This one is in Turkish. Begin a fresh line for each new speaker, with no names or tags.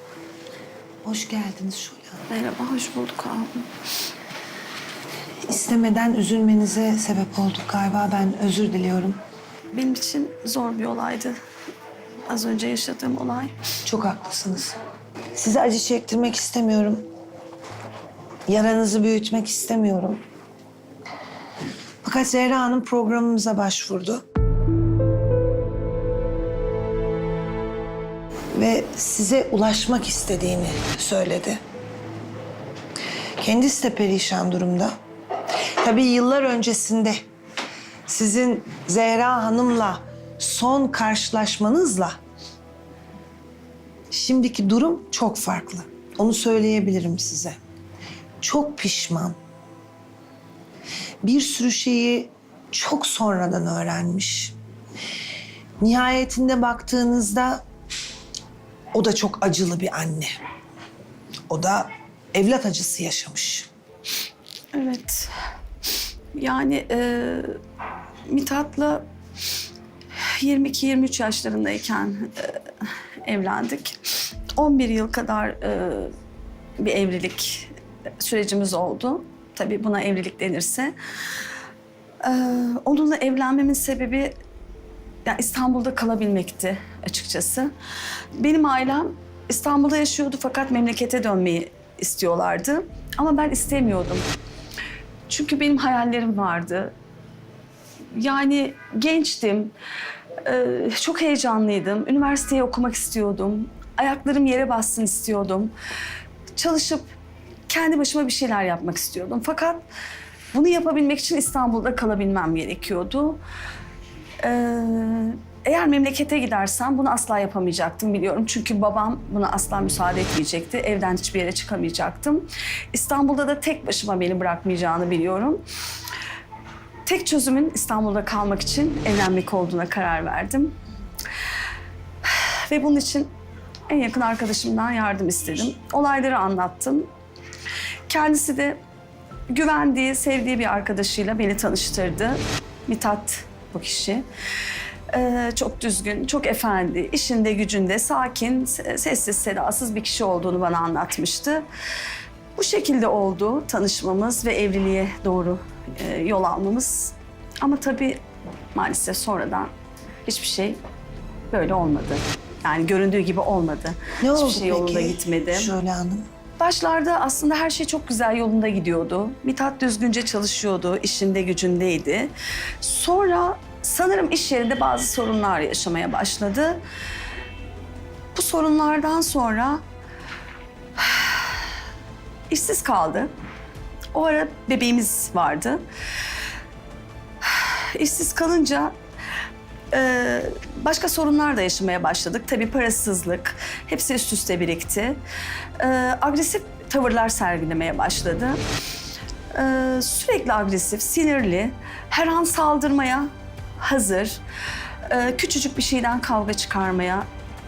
Hoş geldiniz Şule Hanım.
Merhaba, hoş bulduk abi.
İstemeden üzülmenize sebep olduk galiba. Ben özür diliyorum.
Benim için zor bir olaydı. Az önce yaşadığım olay.
Çok haklısınız. Size acı çektirmek istemiyorum. Yaranızı büyütmek istemiyorum. Fakat Zehra Hanım programımıza başvurdu. Ve size ulaşmak istediğini söyledi. Kendisi de perişan durumda. Tabii yıllar öncesinde sizin Zehra Hanım'la son karşılaşmanızla Şimdiki durum çok farklı. Onu söyleyebilirim size. Çok pişman. Bir sürü şeyi çok sonradan öğrenmiş. Nihayetinde baktığınızda o da çok acılı bir anne. O da evlat acısı yaşamış.
Evet. Yani e, Mithat'la 22-23 yaşlarındayken e, evlendik. 11 yıl kadar e, bir evlilik sürecimiz oldu. Tabii buna evlilik denirse. E, onunla evlenmemin sebebi ya İstanbul'da kalabilmekti açıkçası. Benim ailem İstanbul'da yaşıyordu fakat memlekete dönmeyi istiyorlardı. Ama ben istemiyordum. Çünkü benim hayallerim vardı. Yani gençtim. Ee, çok heyecanlıydım. Üniversiteyi okumak istiyordum. Ayaklarım yere bassın istiyordum. Çalışıp kendi başıma bir şeyler yapmak istiyordum. Fakat bunu yapabilmek için İstanbul'da kalabilmem gerekiyordu. Ee, eğer memlekete gidersem bunu asla yapamayacaktım biliyorum. Çünkü babam buna asla müsaade etmeyecekti. Evden hiçbir yere çıkamayacaktım. İstanbul'da da tek başıma beni bırakmayacağını biliyorum. Tek çözümün İstanbul'da kalmak için evlenmek olduğuna karar verdim. Ve bunun için en yakın arkadaşımdan yardım istedim. Olayları anlattım. Kendisi de güvendiği, sevdiği bir arkadaşıyla beni tanıştırdı. Mithat bu kişi. Ee, çok düzgün, çok efendi, işinde gücünde, sakin, se- sessiz, sedasız bir kişi olduğunu bana anlatmıştı. Bu şekilde oldu tanışmamız ve evliliğe doğru e, yol almamız. Ama tabii maalesef sonradan hiçbir şey böyle olmadı. Yani göründüğü gibi olmadı.
Ne
hiçbir
oldu
şey
peki
yolunda gitmedi.
Şule Hanım?
Başlarda aslında her şey çok güzel yolunda gidiyordu. Mithat düzgünce çalışıyordu, işinde gücündeydi. Sonra sanırım iş yerinde bazı sorunlar yaşamaya başladı. Bu sorunlardan sonra işsiz kaldı. O ara bebeğimiz vardı. İşsiz kalınca ee, başka sorunlar da yaşamaya başladık. Tabii parasızlık, hepsi üst üste birikti. Ee, agresif tavırlar sergilemeye başladı. Ee, sürekli agresif, sinirli, her an saldırmaya hazır. Ee, küçücük bir şeyden kavga çıkarmaya